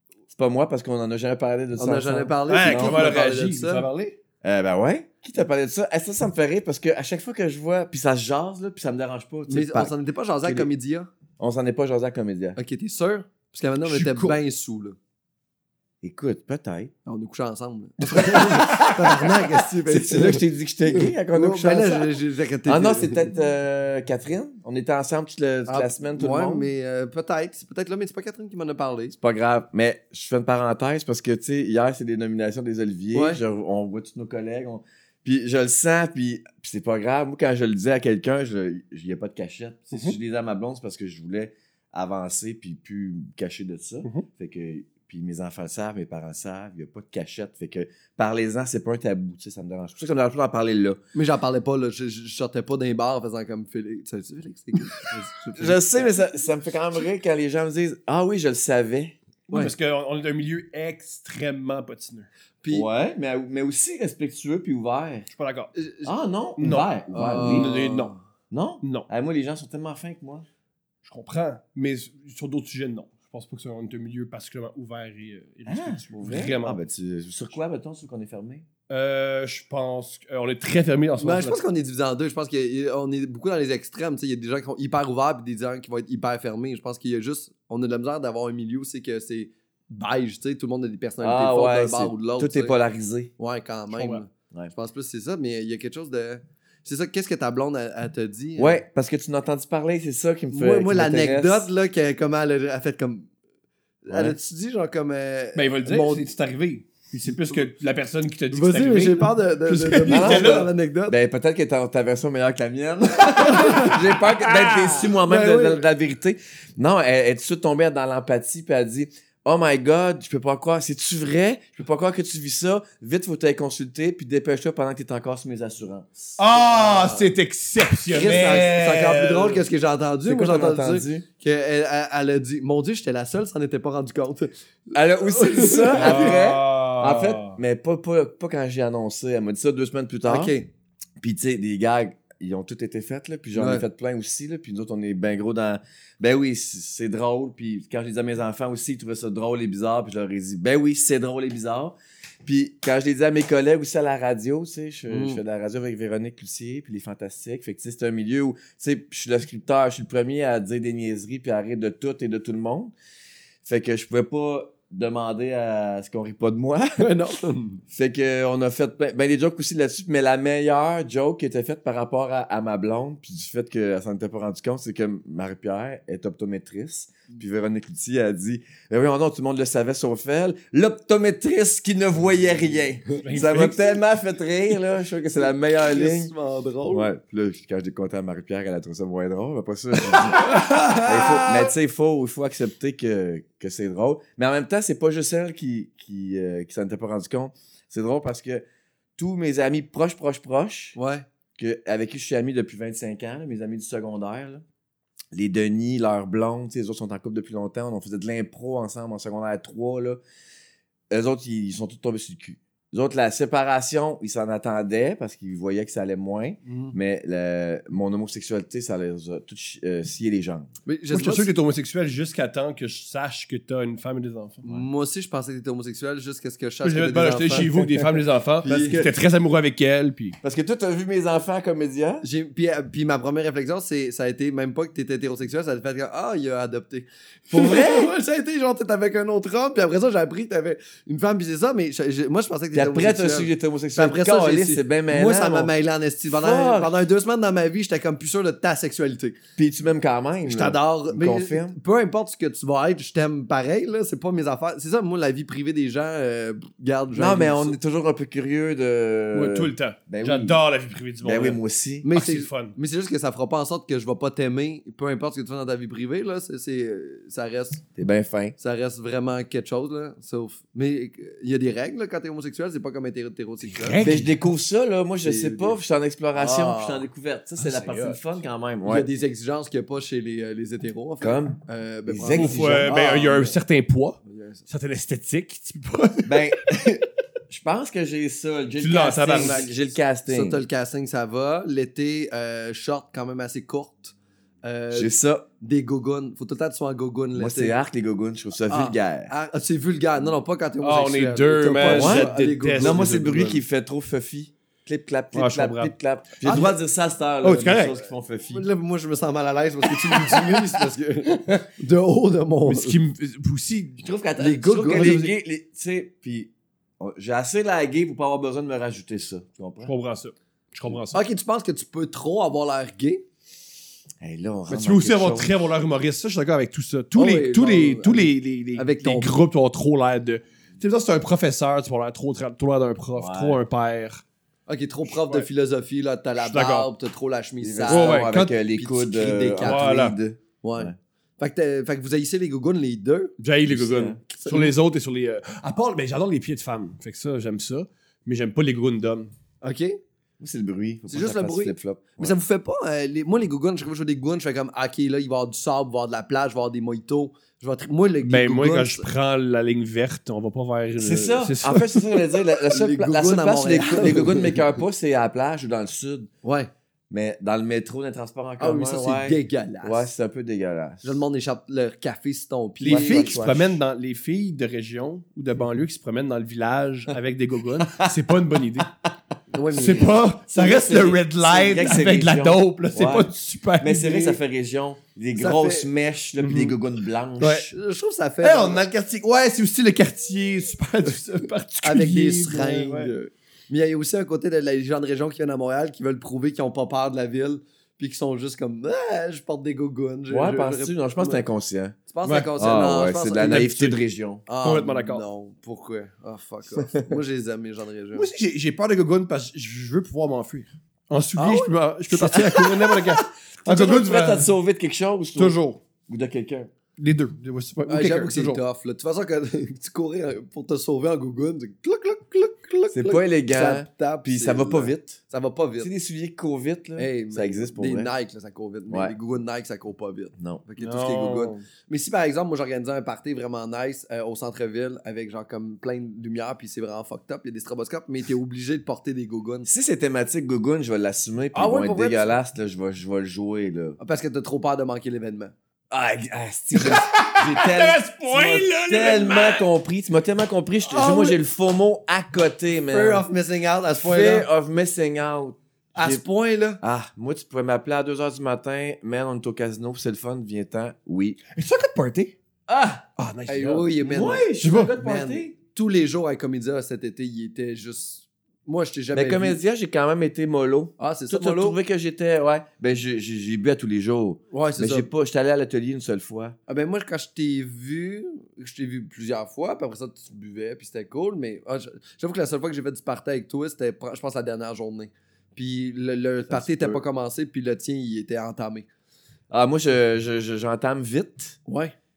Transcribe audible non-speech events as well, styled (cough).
C'est pas moi parce qu'on en a jamais parlé de ça. On n'a ensemble. jamais parlé. Ouais, c'est comment toi qui m'as elle parlé réagit? de Vous en ça. parlez? Euh, ben ouais. Qui t'a parlé de ça? Ah, ça, ça me fait rire parce que à chaque fois que je vois, puis ça se jase, là, puis ça me dérange pas. tu sais, Mais par- on s'en était pas jasé à Ok. Comédia. On s'en est pas jasé à Comédia. Ok, t'es sûr? Parce qu'à maintenant, on Je suis était con- bien sous, là. Écoute, peut-être. On est couchés ensemble. là. (laughs) Tabarnak, qu'est-ce que tu fais? C'est là que je t'ai dit que j'étais gay à Ben, (laughs) Ouais, qu'on a couché ben là, ensemble. j'ai- j'ai- j'ai arrêté Ah de- non, c'est peut-être euh, Catherine. On était ensemble toute, le- (laughs) toute Ah, la semaine, tout ouais, le monde. mais euh, peut-être. C'est peut-être là, mais c'est pas Catherine qui m'en a parlé. C'est pas grave. Mais je fais une parenthèse parce que, tu sais, hier, c'est des nominations des Oliviers. Ouais. Je- on voit tous nos collègues. on- Puis je le sens, puis, puis c'est pas grave. Moi, quand je le disais à quelqu'un, je n'y ai pas de cachette. Tu sais, Si je disais à ma blonde, c'est parce que je voulais avancer puis plus me cacher de ça. Mhm. Fait que puis mes enfants le savent, mes parents le savent, il n'y a pas de cachette. Fait que parlez-en, c'est pas un tabou, tu sais, ça me dérange. C'est pour ça que ça me dérange pas d'en parler là. Mais j'en parlais pas, là. Je, je- je sortais pas d'un bar en faisant comme Félix. Tu sais, Félix, c'est (laughs) qui? Je sais, mais ça, ça me fait quand même rire quand les gens me disent Ah oui, je le savais. Oui, Ouais. parce qu'on on est d'un milieu extrêmement patineux. Puis, ouais, mais, mais aussi respectueux puis ouvert. Je suis pas d'accord. je- je- Ah non, Non. ouvert. ouvert, Ah. oui. Non, non, Non? non. Ah, moi, les gens sont tellement fins que moi. Je comprends, mais sur d'autres sujets, non. Je pense pas que c'est un un milieu particulièrement ouvert et, euh, et respectueux. Vraiment. Ah, ben, tu- sur quoi, mettons, sur qu'on est fermé? Euh, je pense qu'on est très fermé dans ce Ben, moment je pense qu'on est divisé en deux. Je pense qu'on est beaucoup dans les extrêmes. tu sais. Il y a des gens qui sont hyper ouverts et des gens qui vont être hyper fermés. Je pense qu'il y a juste. On a de la misère d'avoir un milieu où c'est que c'est beige. tu sais. Tout le monde a des personnalités Ah, fortes ouais, d'un c'est- bar ou de l'autre. Tout tu est sais. polarisé. Ouais, quand Je même. comprends. Ouais. Je pense plus que c'est ça, mais il y a quelque chose de. C'est ça, qu'est-ce que ta blonde, elle, elle t'a dit? euh? Ouais, parce que tu n'as entendu parler, c'est ça qui me fait. Moi, qui moi m'intéresse. l'anecdote, là, que, comment elle a, a fait comme. Elle Ouais. a-tu dit, genre, comme. euh, Ben, il va le dire, mon- c'est c'est arrivé. Puis C'est plus que la personne qui t'a dit que c'est Vas-y, mais arrivé. j'ai peur (laughs) de, de, Je de, sais, de, il était mélanger là. dans l'anecdote. Ben, peut-être que ta, ta version est meilleure que la mienne. (laughs) J'ai peur que- d'être déçu moi-même Ben de, de- oui. de la vérité. Non, elle, elle est tout de suite tombée dans l'empathie, puis elle dit Oh my god, je peux pas croire, c'est-tu vrai? Je peux pas croire que tu vis ça. Vite, faut t'aller consulter, puis dépêche-toi pendant que t'es encore sur mes assurances. Ah, c'est Chris, c'est exceptionnel! c'est encore plus drôle que ce que j'ai entendu. C'est Moi, quoi j'ai t'as entendu, dire entendu? qu'elle elle, elle a dit Mon Dieu, j'étais la seule, ça n'était pas rendu compte. Elle a aussi (laughs) dit ça après. Ah. En fait, (laughs) mais pas, pas, pas quand j'ai annoncé. Elle m'a dit ça deux semaines plus tard. Ok. Puis, tu sais, des gags, ils ont tous été faits, là. Puis, j'en Ouais. ai fait plein aussi, là. Puis, nous autres, on est bien gros dans. Ben oui, c- c'est drôle. Puis, quand je les dis à mes enfants aussi, ils trouvaient ça drôle et bizarre. Puis, je leur ai dit, ben oui, c'est drôle et bizarre. Puis, quand je les dis à mes collègues aussi à la radio, tu sais, je, Mm. je fais de la radio avec Véronique Cloutier, puis les Fantastiques. Fait que, tu sais, c'est un milieu où, tu sais, je suis le scripteur, je suis le premier à dire des niaiseries, puis à rire de tout et de tout le monde. Fait que je pouvais pas demander à ce qu'on rit pas de (laughs) moi. Ben non. Ben, Fait que euh, on a fait plein- ben, des jokes aussi là-dessus, mais la meilleure joke qui était faite par rapport à, à ma blonde, puis du fait qu'elle s'en était pas rendue compte, c'est que Marie-Pierre est optométrice. Puis Véronique Loutier a dit Ben oui, non, tout le monde le savait sauf elle, l'optométrice qui ne voyait rien. Ben, Ça m'a Félix, tellement fait rire, là. Je suis sûr que c'est la meilleure ligne. Tristement drôle. Ouais, puis là, quand je l'ai conté à Marie-Pierre, elle a trouvé ça moins drôle. Après ça, j'ai dit- Mais Ah! faut- mais tu sais, Ben, il faut, il faut accepter que, que c'est drôle. Mais en même temps, c'est pas juste elle qui, qui, euh, qui s'en était pas rendu compte. C'est drôle parce que tous mes amis proches, proches, proches, Ouais. que, avec qui je suis ami depuis 25 ans, là, mes amis du secondaire, là, les Denis, leurs blondes, tu sais, les autres sont en couple depuis longtemps, on faisait de l'impro ensemble en secondaire 3, là. Eux autres, ils, ils sont tous tombés sur le cul. Eux autres, la séparation, ils s'en attendaient parce qu'ils voyaient que ça allait moins. Mais le- mon homosexualité, ça les a tout chi- euh, scié les jambes. Mais je sais Moi, je pas suis sûr si- que t'es homosexuel jusqu'à temps que je sache que t'as une femme et des enfants. Moi, Moi aussi, je pensais que t'étais homosexuel jusqu'à ce que je sache. je que vais t'as des j'étais enfants. chez vous avec des femmes et des enfants. Puis- parce que j'étais très amoureux avec elle. Puis... Parce que toi, t'as vu mes enfants comédiens? J'ai- Puis, euh, puis ma première réflexion, c'est, ça a été même pas que t'étais hétérosexuel, ça a été fait que, ah, il a adopté. Pour vrai? (laughs) Ouais, ça a été genre, t'étais avec un autre homme, puis après ça, j'ai appris que t'avais une femme, puis c'est ça, mais je- je- moi, je pensais que Puis t'étais après, t'as homosexuel. su que j'étais homosexuel. Puis après ça, Caliste, j'ai su- c'est bien mêlant. moi, ça m'a mon- mêlé en esti. Pendant, euh, Fuck. pendant deux semaines dans ma vie, j'étais comme plus sûr de ta sexualité. Puis tu m'aimes quand même. Je là. t'adore. me Mais confirme. peu importe ce que tu vas être, je t'aime pareil, là. C'est pas mes affaires. C'est ça, moi, la vie privée des gens, euh, garde. j'en Non, mais ai on ça. est toujours un peu curieux de. Euh, Moi, tout le temps. ben oui. J'adore la vie privée du monde. Ben oui, là. moi aussi. Mais Ah, c'est- c'est le fun. Mais c'est juste que ça fera pas en sorte que je vais pas t'aimer, peu importe ce que tu fais dans ta vie privée, là. C'est, c'est, euh, ça, reste, T'es bien fin. ça reste vraiment quelque chose, là. Sauf. Mais euh, il y a des règles, là, quand t'es homosexuel, c'est pas comme être hétérosexuel. Ben, je découvre ça, là. Moi, je C'est- sais pas. Je suis en exploration, Ah. puis je suis en découverte. Ça, c'est Ah, la c'est partie hot. de fun quand même. Il y Ouais. a des exigences qu'il n'y a pas chez les, euh, les hétéros, en fait. Comme. Euh, ben, Des probablement- exigences. Faut, euh, ben, il y a un certain poids, Il y a un- une certaine esthétique. Tu peux pas. (laughs) Ben, je pense que j'ai ça. J'ai Tu le l'as, casting. tabarnak. J'ai le Ça, casting. t'as le casting, ça va. L'été, euh, short quand même assez courte. Euh, J'ai ça. des gogoons. Faut tout le temps que tu sois en gogoon Moi, l'été. c'est arc, les gogoons. Je trouve ça Ah. vulgaire. Ah, ah, c'est vulgaire. Non, non, pas quand t'es Ah, on homosexuel. est deux, T'as man. pas le droit Je à des déteste. gogoons. Non, moi, c'est le de bruit gun. qui fait trop fuffy. Clip, clap, clip, Ah, je clap, comprends. clip, clap. J'ai Ah, le droit de dire ça à cette heure-là. Oh, c'est des correct. choses qui font fuffy. Là, moi, je me sens mal à l'aise parce que tu l'utilises parce (laughs) que de haut de Oh, mon. Mais ce qui euh, me. Aussi. Je trouve qu'à- Les je trouve gars, que les gars, gays, les- tu sais, puis on- j'ai assez lagué pour pas avoir besoin de me rajouter ça. Tu Je comprends? comprends ça. Je comprends Ah, ça. Ok, tu penses que tu peux trop avoir l'air gay? Hey, là, on Mais rentre tu dans peux aussi quelque avoir chose. très voleur humoriste. Ça, je suis d'accord avec tout ça. Tous Oh, les, oui, tous bon, les, tous avec- les, les, les, avec les ton- groupes ont trop l'air de. Tu sais, si c'est un professeur, tu vas l'air trop, trop l'air d'un prof, Ouais. trop un père. Ok, trop prof de Ouais. philosophie, là, t'as la Je suis d'accord. barbe, t'as trop la chemise Ça, sale. Ouais, ouais, avec quand- euh, les puis tu coudes cries des euh, quatre en lignes. tweed. Ouais. Ouais. Fait, que t'as- fait que vous haïssez les gougounes, les deux. J'haïs les Juste, gogoons. Sur les autres et sur les. euh, À part, mais j'adore les pieds de femmes. Fait que ça, j'aime ça. Mais j'aime pas les gogoons d'hommes. OK? Mais Moi, C'est le bruit. Faut C'est pas juste que ça le fasse bruit. flip-flop. Ouais. ça vous fait pas. euh, les- Moi, les gougounes, chaque fois que je vois des gougounes, je fais comme, ah, OK, là, il va y avoir du sable, il va y avoir de la plage, il va y avoir des mojitos. Je vais tri- Moi, les, les Ben, moi, gougounes, quand je prends la ligne verte, on va pas vers. C'est euh, ça. C'est ça. En fait, c'est ça que je voulais dire. La, la seule, Les pla- la gogoons seule à place où les, Montréal. go- les gogoons ne m'écœurent pas, c'est à la plage ou dans le sud. Ouais. Mais dans le métro, dans les transports en commun. Ah oui, ça, c'est ouais. dégueulasse. Ouais, c'est un peu dégueulasse. Je demande échappe leur café sur ton pied. Les Ouais, filles ouais, qui ouais. se promènent dans les filles de région ou de banlieue qui se promènent dans (laughs) le village avec des gogoons, c'est pas une bonne idée. Ouais, mais- C'est pas. Ça C'est vrai reste que le c'est- red c'est vrai light que c'est avec de la région. dope. là. C'est Ouais. pas super. Mais c'est vrai que idée. ça fait région. Des Ça grosses fait- mèches, là, puis Mhm. des gogoons blanches. Ouais. Je trouve que ça fait. Eh, on a le quartier. Ouais, c'est aussi le quartier super (laughs) super particulier. Avec des ouais, seringues. euh. ouais. Mais il y a aussi un côté de la les gens de région qui viennent à Montréal qui veulent prouver qu'ils n'ont pas peur de la ville. Puis qui sont juste comme, Ah, je porte des gougounes. je- Ouais, je- penses-tu? Non, je pense que c'est inconscient. Tu penses Ouais. que c'est Ah ouais, pense c'est de que- la c'est naïveté de d'habitude. région. Ah, Complètement d'accord. Non, pourquoi? Ah, fuck off. Moi, je les aime, les gens de région. Moi aussi, j'ai- j'ai peur de gogoon parce que je veux pouvoir m'enfuir. En soulier, Ah ouais? je, peux, m'en- je (laughs) peux partir à courir n'importe quand. En Toujours gogoon, tu prêt à vas. te sauver de quelque chose ou- Toujours. ou de quelqu'un. Les deux. Ou quelqu'un, Ah, J'avoue que c'est toujours. tough. Là. De toute façon, quand (laughs) tu courais euh, pour te sauver en gougoune, tu cloc, cloc, cloc, cloc. C'est cloc, pas élégant, ça te tape, puis c'est ça va pas lent. vite. Ça va pas Tu sais, vite. des souliers qui courent vite, là. Hey, ça mais existe pour Des vrai. Nike, là, ça court vite. Mais Ouais. les gougounes Nike, ça court pas vite. Non. Fait que tout ce qui est Non. gougoune. Mais si par exemple, moi j'organisais un party vraiment nice euh, au centre-ville avec genre comme plein de lumière, puis c'est vraiment fucked up, il y a des stroboscopes, mais t'es obligé de porter des gougounes. Si c'est thématique Gogun, je vais l'assumer, puis Ah ils vont ouais, pour être vrai, dégueulasses, là, je vais, je vais le jouer, là. Ah, Parce que t'as trop peur de manquer l'événement. Ah, ah, si, j'ai (laughs) j'ai tellement... point-là, tellement compris, tu m'as tellement compris, je te- Ah moi oui. j'ai le faux mot à côté, man. Fear of missing out à ce point-là. Ben, Fear of missing out. À ce J'ai- point-là. Ah, moi tu pourrais m'appeler à 2h du matin, man, on est au casino, c'est le fun, viens-t'en, oui. Et ça, quand party? Ah! Ah, nice. Hey, job. oui, man. Moi, je suis J'y vais. un gars de Man. party. Tous les jours à Comédia cet été, il était juste. Moi, je t'ai jamais. Mais vu. comédien, j'ai quand même été mollo. Ah, c'est ça, Toi, t'as Polo? trouvé que j'étais. Ouais. Ben, j'ai- j'ai j'ai bu à tous les jours. Ouais, c'est Mais ça. Ben, j'ai pas. J'étais allé à l'atelier une seule fois. Ah, ben moi, quand je t'ai vu, je t'ai vu plusieurs fois, puis après ça, tu buvais, puis c'était cool, mais ah, je- j'avoue que la seule fois que j'ai fait du party avec toi, c'était, pr- je pense, la dernière journée. Puis le, le se party était peut. pas commencé, puis le tien, il était entamé. Ah, moi, j'entame je, je- j'entame vite. Ouais.